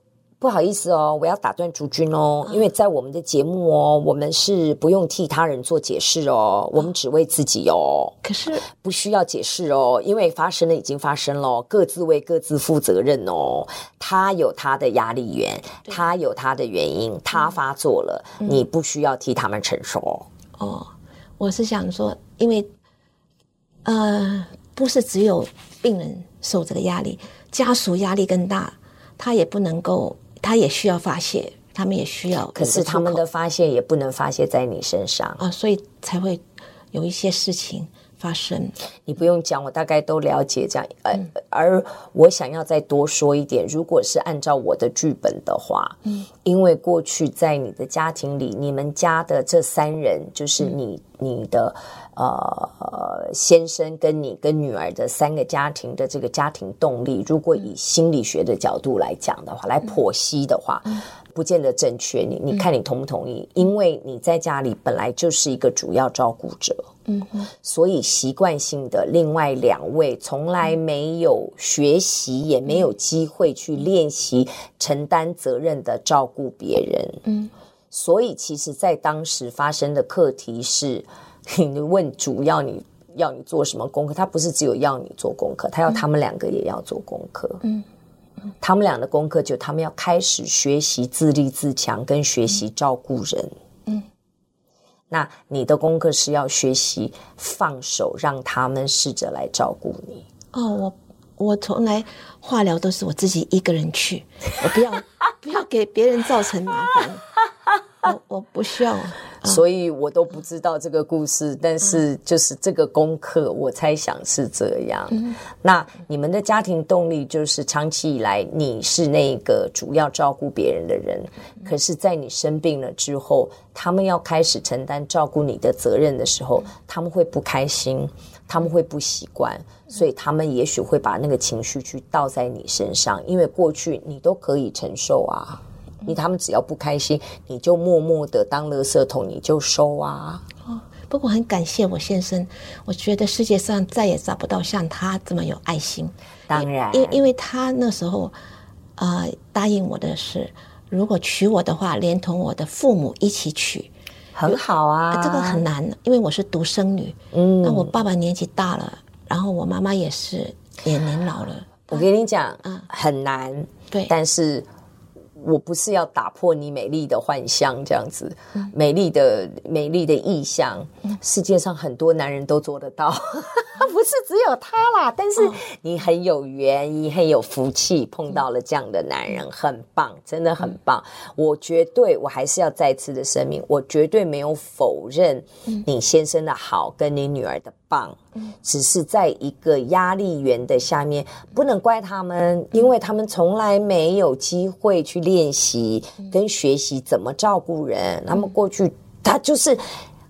不好意思哦，我要打断竹君哦，嗯因为在我们的节目哦，我们是不用替他人做解释哦，嗯我们只为自己哦，可是不需要解释哦，因为发生了已经发生了，哦各自为各自负责任哦。他有他的压力源，他有他的原嗯因，他发作了，你不需要替他们承受哦。哦，我是想说，因为呃，不是只有病人受这个压力，家属压力更大，他也不能够，他也需要发泄，他们也需要有个可出口。是他们的发泄也不能发泄在你身上。啊，所以才会有一些事情发生。你不用讲，我大概都了解这样。呃，而我想要再多说一点，如果是按照我的剧本的话，嗯，因为过去在你的家庭里，你们家的这三人就是你、你的呃先生跟你跟女儿的三个家庭的这个家庭动力，如果以心理学的角度来讲的话，来剖析的话。不见得正确，你你看你同不同意？因为你在家里本来就是一个主要照顾者，所以习惯性的另外两位从来没有学习，也没有机会去练习承担责任的照顾别人。嗯，所以其实，在当时发生的课题是， 你问主要你要你做什么功课，他不是只有要你做功课，他要他们两个也要做功课。嗯。他们俩的功课就他们要开始学习自立自强，跟学习照顾人。那你的功课是要学习放手，让他们试着来照顾你。哦，我我从来化疗都是我自己一个人去，我不要 不要给别人造成麻烦，我我不需要。所以我都不知道这个故事，但是就是这个功课，我猜想是这样。那你们的家庭动力就是长期以来你是那个主要照顾别人的人，可是，在你生病了之后，他们要开始承担照顾你的责任的时候，他们会不开心，他们会不习惯，所以他们也许会把那个情绪去倒在你身上，因为过去你都可以承受啊。你他们只要不开心，你就默默的当垃圾桶，你就收啊。哦，不过很感谢我先生，我觉得世界上再也找不到像他这么有爱心。当然，因因为他那时候，呃，答应我的是，如果娶我的话，连同我的父母一起娶，很好啊，这个很难，因为我是独生女。嗯那我爸爸年纪大了，然后我妈妈也是也年老了。我跟你讲，很难，对但是我不是要打破你美丽的幻象，这样子，美丽的美丽的意象，世界上很多男人都做得到， 不是只有他啦。但是你很有缘，你很有福气，碰到了这样的男人，很棒，真的很棒。我绝对，我还是要再次的声明，我绝对没有否认你先生的好跟你女儿的棒。只是在一个压力源的下面，不能怪他们，因为他们从来没有机会去练习跟学习怎么照顾人。他们过去，他就是